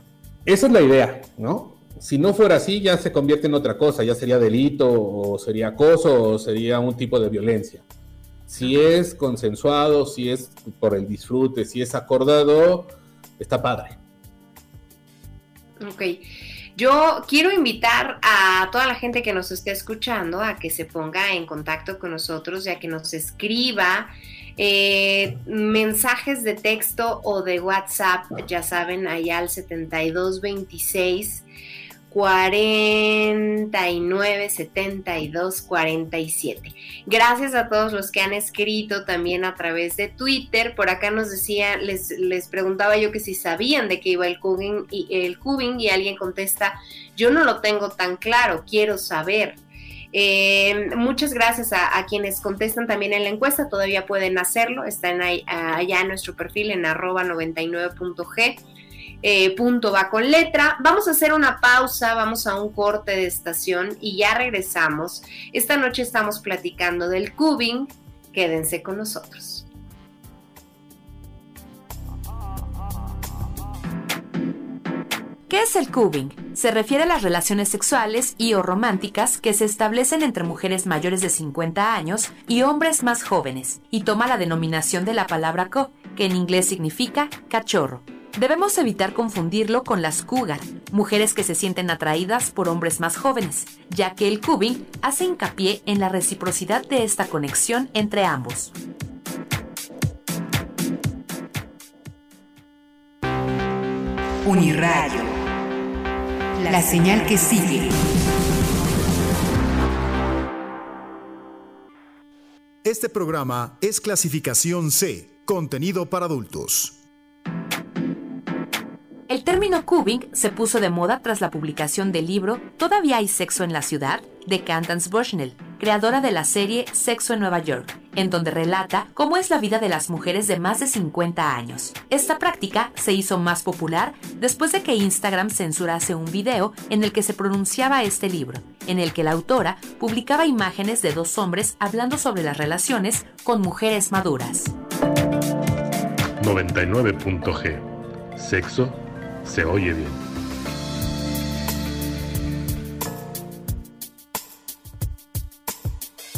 Esa es la idea, ¿no? Si no fuera así, ya se convierte en otra cosa, ya sería delito o sería acoso o sería un tipo de violencia. Si es consensuado, si es por el disfrute, si es acordado, está padre. Ok. Yo quiero invitar a toda la gente que nos esté escuchando a que se ponga en contacto con nosotros y a que nos escriba eh, mensajes de texto o de WhatsApp, ya saben, allá al 7226 49 72 47. Gracias a todos los que han escrito también a través de Twitter. Por acá nos decía, les, les preguntaba yo que si sabían de qué iba el cubing y el cubing y alguien contesta, yo no lo tengo tan claro, quiero saber. Eh, muchas gracias a, quienes contestan también en la encuesta, todavía pueden hacerlo, están ahí, allá en nuestro perfil en arroba 99.g eh, punto va con letra. Vamos a hacer una pausa, vamos a un corte de estación y ya regresamos. Esta noche estamos platicando del cubing. Quédense con nosotros. ¿Qué es el cubing? Se refiere a las relaciones sexuales y o románticas que se establecen entre mujeres mayores de 50 años y hombres más jóvenes, y toma la denominación de la palabra co, que en inglés significa cachorro. Debemos evitar confundirlo con las cougar, mujeres que se sienten atraídas por hombres más jóvenes, ya que el cubing hace hincapié en la reciprocidad de esta conexión entre ambos. Uniradio la señal que sigue. Este programa es clasificación C, contenido para adultos. El término cubing se puso de moda tras la publicación del libro ¿Todavía hay sexo en la ciudad? de Cantance Bushnell, creadora de la serie Sexo en Nueva York, en donde relata cómo es la vida de las mujeres de más de 50 años. Esta práctica se hizo más popular después de que Instagram censurase un video en el que se pronunciaba este libro, en el que la autora publicaba imágenes de dos hombres hablando sobre las relaciones con mujeres maduras. 99.g. Sexo se oye bien.